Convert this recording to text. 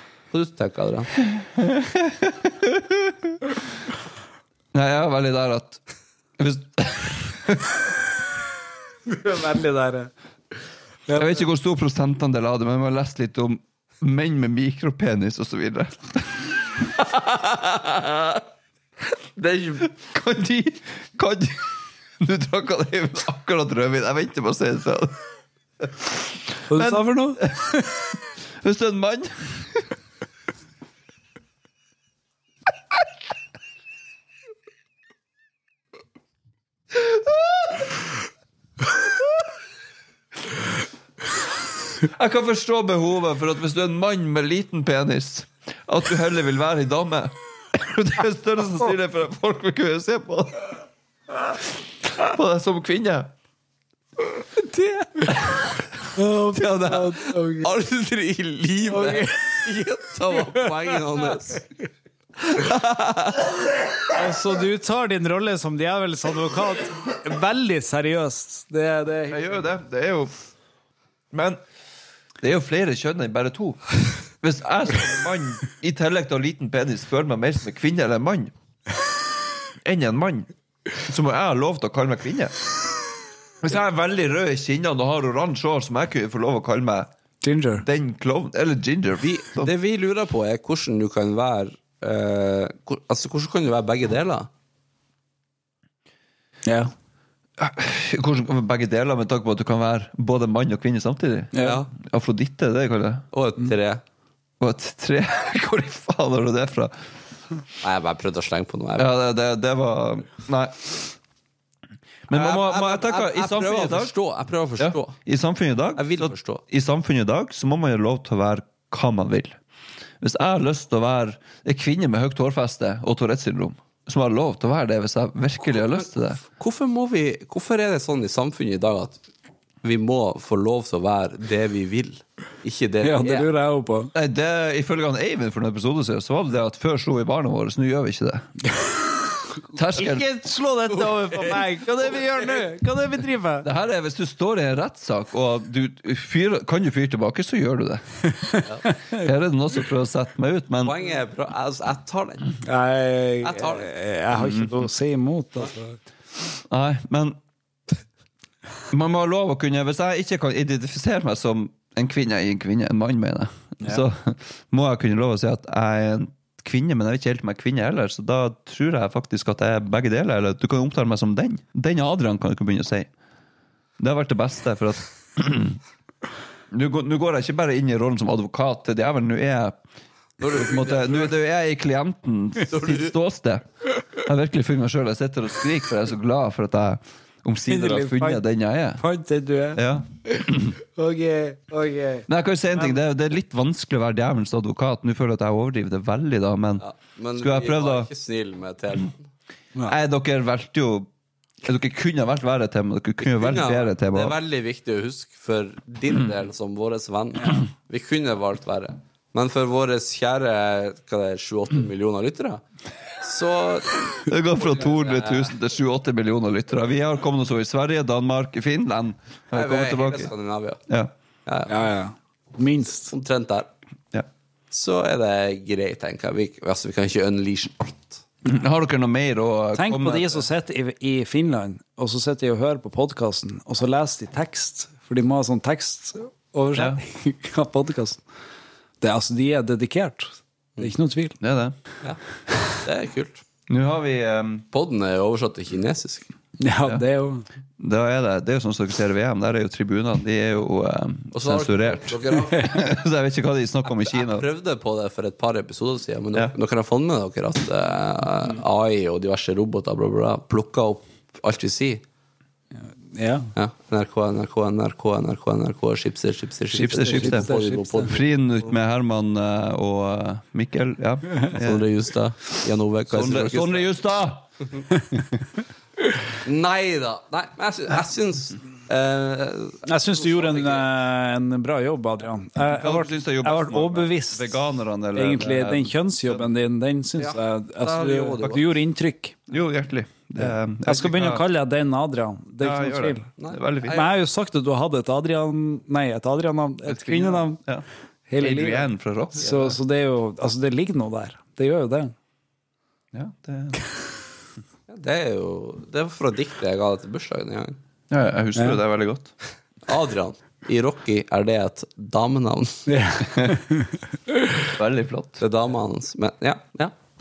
Hva du tenker du, Adrian? Nei, jeg er veldig der at hvis, Veldig der. Jeg vet ikke hvor stor prosentandel av det, men jeg har lest litt om menn med mikropenis osv. Det er ikke Kan de Kan de Du drakk av deg akkurat rødvin. Jeg venter på å si det til deg. Hva du sa for noe? Hvis det er en mann Jeg kan forstå behovet for at hvis du er en mann med liten penis, at du heller vil være ei dame. Det er større sannsynlighet for at folk vil kunne se på deg På deg som kvinne. Det Å, Ja, det er ok. Aldri i livet! Gjetta hva poenget hans Altså, du tar din rolle som djevelens advokat veldig seriøst. Det, det er Jeg gjør jo det. Det er jo Men det er jo flere kjønn enn bare to. Hvis jeg som en mann i tillegg til å ha liten penis føler meg mer som en kvinne eller en mann enn en mann, så må jeg ha lov til å kalle meg kvinne. Hvis jeg er veldig rød i kinnene og har oransje hår, så må jeg kunne få lov å kalle meg Ginger. den klovnen eller ginger. Vi, det vi lurer på, er hvordan du kan være eh, hvor, Altså, hvordan kan du være begge deler? Ja. Hvordan kan man begge deler med tanke på at du kan være både mann og kvinne samtidig? Ja. Afroditte, det kaller jeg det. Og et tre. Og et tre Hvor i faen har du det fra? Nei, jeg bare prøvde å slenge på noe. Jeg, Ja, det, det, det var Nei. Men man må, Jeg- jeg- man, jeg tenker, jeg- jeg i samfunnet i prøver å dag forstå. Jeg prøver å forstå. ja, I samfunnet i dag Jeg vil så- forstå. I samfunnet i dag så må man jo lov til å være hva man vil. Hvis jeg har lyst til å være ei kvinne med høyt hårfeste og Tourettes syndrom, så må jeg ha lov til å være det hvis jeg virkelig har lyst til det. Hvorfor, må vi, hvorfor er det sånn i samfunnet i dag at vi må få lov til å være det vi vil, ikke det vi ja, det er? lurer jeg òg på. Nei, det, Ifølge han Eivind for noen episode siden, så var det det at før slo vi barna våre, så nå gjør vi ikke det. Terskelen slå dette over på meg! Hva er det vi gjør nå? Hva er det vi driver med? det her er Hvis du står i en rettssak og du fyrer, kan du fyre tilbake, så gjør du det. Her er det noen som prøver å sette meg ut, men Poenget er bra. Altså, jeg tar den. Jeg, eh, Jeg tar det. jeg har ikke noe å si imot, altså. Nei, men Man må ha lov å kunne Hvis jeg ikke kan identifisere meg som en kvinne i en kvinne, en mann, mener jeg, så må jeg kunne lov å si at jeg er en kvinne, men jeg vet ikke helt om jeg er kvinne heller, så da tror jeg faktisk at jeg er begge deler. Eller du kan omtale meg som den. Den Adrian kan du ikke begynne å si. Det har vært det beste, for at Nå går nå går jeg ikke bare inn i rollen som advokat til djevelen, nå er jeg Når på en du, måte, nå er det jo jeg i klienten sitt ståsted. Jeg har virkelig funnet meg sjøl. Jeg sitter og skriker, for jeg er så glad for at jeg omsider har funnet den jeg er. Fant det du er. Ja. OK, OK. Men jeg kan jo si en ting, det er, det er litt vanskelig å være djevelens advokat. Nå føler jeg at jeg overdriver det veldig, da, men ja, men skulle jeg vi prøvd, var da? ikke snill med temaet. Nei, dere valgte jo Dere kunne ha valgt verre tema. Dere kunne jo valgt bedre det tema. er veldig viktig å huske for din del som vår venn. Vi kunne valgt verre. Men for våre kjære hva det er, 7-8 millioner lyttere, så Det har gått fra 200 000 til 7-8 millioner lyttere. Vi har kommet oss over i Sverige, Danmark, Finland. er sånn. Vi har vi kommet hele tilbake. Skandinavia. Ja. Ja, ja. Minst. Omtrent der. ja. Så er det greit, tenker jeg. Vi, altså, vi kan ikke unleash alt. Har dere noe mer å Tenk på komme de som sitter i, i Finland, og så sitter de og hører på podkasten, og så leser de tekst, for de må ha sånn tekstoversetting av podkasten. Altså, de er dedikert. Det er ikke noe tvil. Det er det. Ja. Det er kult. Nå har vi um, Podden er jo oversatt til kinesisk. Ja, det er jo da er det, det er jo sånn som dere ser i VM, der er jo tribunene de er jo um, Og så har sensurert. Dere har så jeg vet ikke hva de snakker om i Kina. Jeg prøvde på det for et par episoder siden, men Ja. nå kan jeg få med dere at eh, AI og diverse roboter bla, bla, bla, plukker opp alt vi sier. Ja. Ja. NRK, NRK, NRK, NRK, NRK, skipser, skipser, Skipser, skipser. På, på, på, Frin ut med Herman eh, og eh, Mikkel. Ja. Eh, Sondre Justad, Jan Ove Sondre, Kaiser Sondre Justad! Nei da! Nei, men jeg, sy- jeg syns eh, Jeg syns du gjorde en, eh, en bra jobb, Adrian. Jeg, jeg, Hva ble, syns du er jeg jobb best ble med overbevist. Veganerne, eller? Egentlig, eh, den kjønnsjobben din, den syns Ja, jeg da har altså, vi gjort det du, godt. du gjorde inntrykk. Jo, hjertelig. Det, eh, Jeg skal begynne å kalle deg den Adrian. Det er Ja, gjør ikke noe det. tvil. Det er veldig Men fint. jeg har jo sagt at du hadde et Adrian Nei, et Adrian-navn. Et kvinnenavn. Ja. Hele livet. Adrian fra Rock. Så, så det er jo Altså, det ligger noe der. Det gjør jo det. Ja, det, Det er jo Det var fra diktet jeg ga deg til bursdagen en gang. ja, jeg husker jo det veldig godt. Adrian i Rocky er det et damenavn. Veldig flott. Det er dama hans. Men ja. ja.